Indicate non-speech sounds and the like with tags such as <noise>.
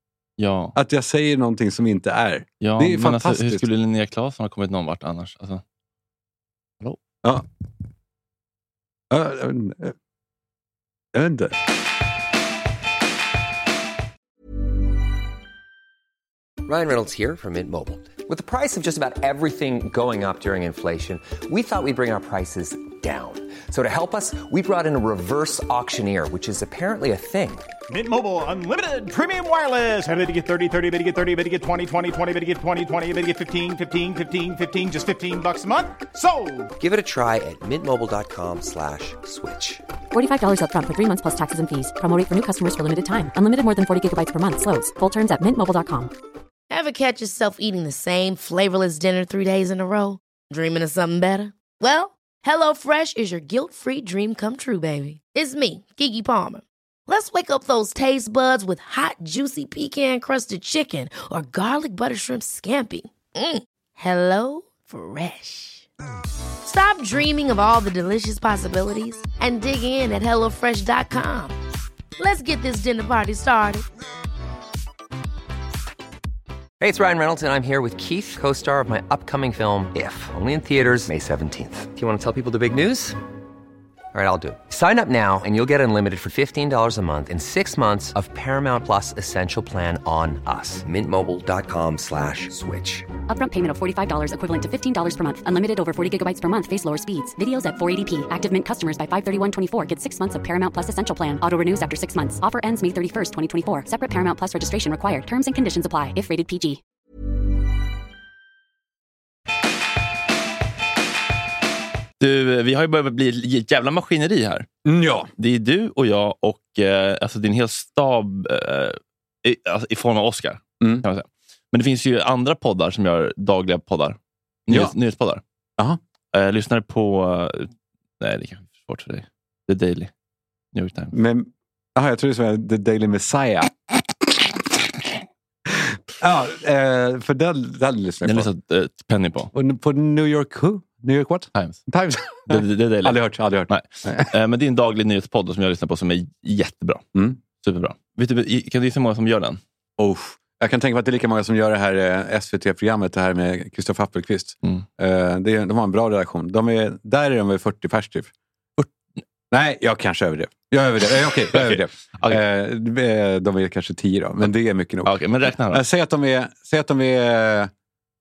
Ja. Att jag säger någonting som inte är. ja. Det är men Alltså, hur fantastiskt. skulle Linnea Claesson ha kommit någon vart annars? Alltså, Ö, ö, ö. Jag vet inte. Ryan Reynolds here from Mint Mobile. With the price of just about everything going up during inflation, we thought we'd bring our prices down. So to help us, we brought in a reverse auctioneer, which is apparently a thing. Mint Mobile unlimited premium wireless. Ready to get 30, 30, ready to get 30, ready to get 20, 20, 20, ready to get 20, 20, ready to get 15, 15, 15, 15 just 15 bucks a month. Sold. Give it a try at mintmobile.com slash switch. $45 upfront for three months plus taxes and fees. Promo rate for new customers for limited time. Unlimited more than 40 gigabytes per month. Slows. Full terms at mintmobile.com. Ever catch yourself eating the same flavorless dinner three days in a row? Dreaming of something better? Well, HelloFresh is your guilt-free dream come true, baby. It's me, Gigi Palmer. Let's wake up those taste buds with hot, juicy pecan-crusted chicken or garlic butter shrimp scampi. Mm. Hello Fresh. Stop dreaming of all the delicious possibilities and dig in at HelloFresh.com. Let's get this dinner party started. Hey, it's Ryan Reynolds, and I'm here with Keith, co-star of my upcoming film, If, only in theaters May 17th. Do you want to tell people the big news? All right, I'll do it. Sign up now and you'll get unlimited for $15 a month in six months of Paramount Plus Essential Plan on us. Mintmobile.com slash switch. Upfront payment of $45 equivalent to $15 per month. Unlimited over 40 gigabytes per month. Face lower speeds. Videos at 480p. Active Mint customers by 531.24 get six months of Paramount Plus Essential Plan. Auto renews after six months. Offer ends May 31st, 2024. Separate Paramount Plus registration required. Terms and conditions apply if rated PG. Du, vi har ju börjat bli ett jävla maskineri här. Ja. Det är du och jag och eh, alltså din hel stab eh, i, alltså, i form av Oscar. Mm. Kan man säga. Men det finns ju andra poddar som gör dagliga poddar. Nyhets, Nyhetspoddar. Jaha. Eh, lyssnade på... eh, Nej, det kanske är svårt för dig. The Daily. New York Times. Men, aha, jag trodde det var The Daily Messiah. <laughs> ja, eh, för den, den lyssnar Den jag på. lyssnade eh, Penny på. Och nu- på New York Who? New York what? Times. <laughs> Times? <laughs> The, the, the Daily. aldrig hört. Aldrig hört. Nej. Eh, men det är en daglig nyhetspodd som jag lyssnar på som är jättebra. Mm. Superbra. Vet du, i- kan du gissa hur många som gör den? Oh, jag kan tänka mig att det är lika många som gör det här eh, SVT-programmet, det här med Kristoffer Appelqvist. Mm. Eh, det, är- de har en bra relation. De är, där är de väl 40 pers typ? Nej, jag kanske överdrev. Jag överdrev. Eh, Okej, jag överdrev. <laughs> Okej. Eh, de är kanske 10 då, men det är mycket nog. Ja, Okej, men räkna då. Eh, säg att de är... Säg att de är eh,